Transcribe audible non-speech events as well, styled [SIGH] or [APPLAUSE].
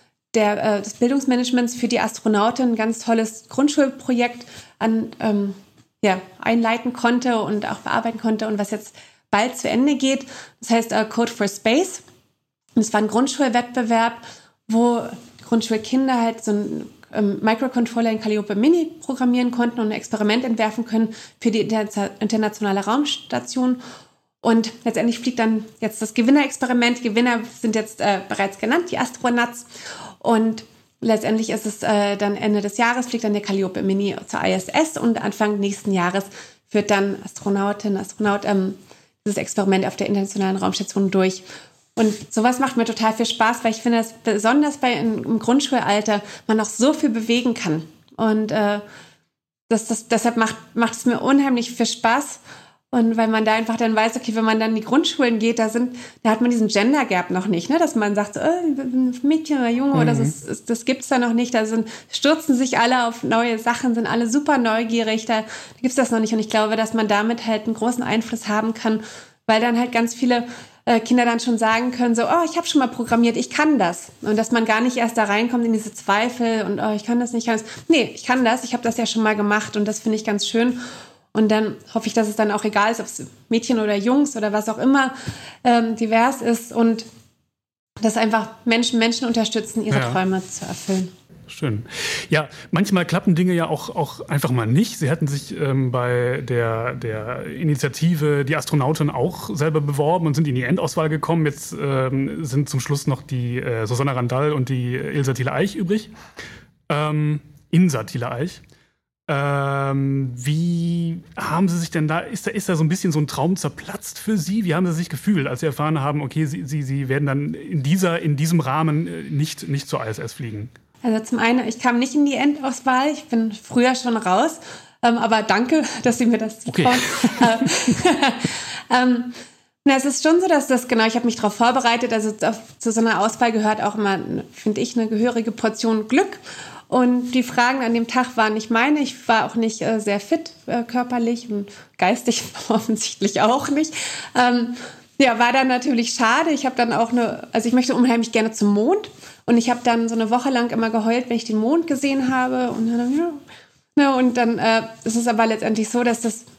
der, äh, des Bildungsmanagements für die Astronautin ein ganz tolles Grundschulprojekt an, ähm, ja, einleiten konnte und auch bearbeiten konnte und was jetzt bald zu Ende geht. Das heißt uh, Code for Space. Und es war ein Grundschulwettbewerb, wo Grundschulkinder halt so ein ähm, Microcontroller in Calliope Mini programmieren konnten und ein Experiment entwerfen können für die internationale Raumstation. Und letztendlich fliegt dann jetzt das Gewinnerexperiment. Gewinner sind jetzt äh, bereits genannt, die Astronauts. Und letztendlich ist es äh, dann Ende des Jahres, fliegt dann der Calliope Mini zur ISS und Anfang nächsten Jahres führt dann Astronautin, Astronaut ähm, dieses Experiment auf der internationalen Raumstation durch. Und sowas macht mir total viel Spaß, weil ich finde, dass besonders bei im Grundschulalter man noch so viel bewegen kann. Und äh, das, das, deshalb macht, macht es mir unheimlich viel Spaß. Und weil man da einfach dann weiß, okay, wenn man dann in die Grundschulen geht, da sind, da hat man diesen Gender Gap noch nicht, ne? dass man sagt, äh, Mädchen oder Junge mhm. oder das, das, das gibt's da noch nicht. Da sind, stürzen sich alle auf neue Sachen, sind alle super neugierig. Da gibt's das noch nicht. Und ich glaube, dass man damit halt einen großen Einfluss haben kann, weil dann halt ganz viele Kinder dann schon sagen können, so, oh, ich habe schon mal programmiert, ich kann das. Und dass man gar nicht erst da reinkommt in diese Zweifel und, oh, ich kann das nicht, ich kann das. Nee, ich kann das, ich habe das ja schon mal gemacht und das finde ich ganz schön. Und dann hoffe ich, dass es dann auch egal ist, ob es Mädchen oder Jungs oder was auch immer ähm, divers ist und dass einfach Menschen Menschen unterstützen, ihre ja. Träume zu erfüllen. Schön. Ja, manchmal klappen Dinge ja auch, auch einfach mal nicht. Sie hatten sich ähm, bei der, der Initiative Die Astronauten auch selber beworben und sind in die Endauswahl gekommen. Jetzt ähm, sind zum Schluss noch die äh, Susanna Randall und die Ilsa Thiele-Eich übrig. Ähm, Insa Thiele-Eich. Ähm, wie haben Sie sich denn da, ist da, ist da so ein bisschen so ein Traum zerplatzt für Sie? Wie haben Sie sich gefühlt, als Sie erfahren haben, okay, Sie, Sie, Sie werden dann in, dieser, in diesem Rahmen äh, nicht, nicht zur ISS fliegen? Also zum einen, ich kam nicht in die Endauswahl, ich bin früher schon raus, ähm, aber danke, [LAUGHS] dass Sie mir das zutrauen. Okay. [LAUGHS] ähm, na, es ist schon so, dass das, genau, ich habe mich darauf vorbereitet, also zu so einer Auswahl gehört auch immer, finde ich, eine gehörige Portion Glück. Und die Fragen an dem Tag waren nicht meine. Ich war auch nicht äh, sehr fit äh, körperlich und geistig [LAUGHS] offensichtlich auch nicht. Ähm, ja, war dann natürlich schade. Ich habe dann auch eine, also ich möchte unheimlich gerne zum Mond. Und ich habe dann so eine Woche lang immer geheult, wenn ich den Mond gesehen habe. Und dann, ja, ne, und dann äh, ist es aber letztendlich so, dass das,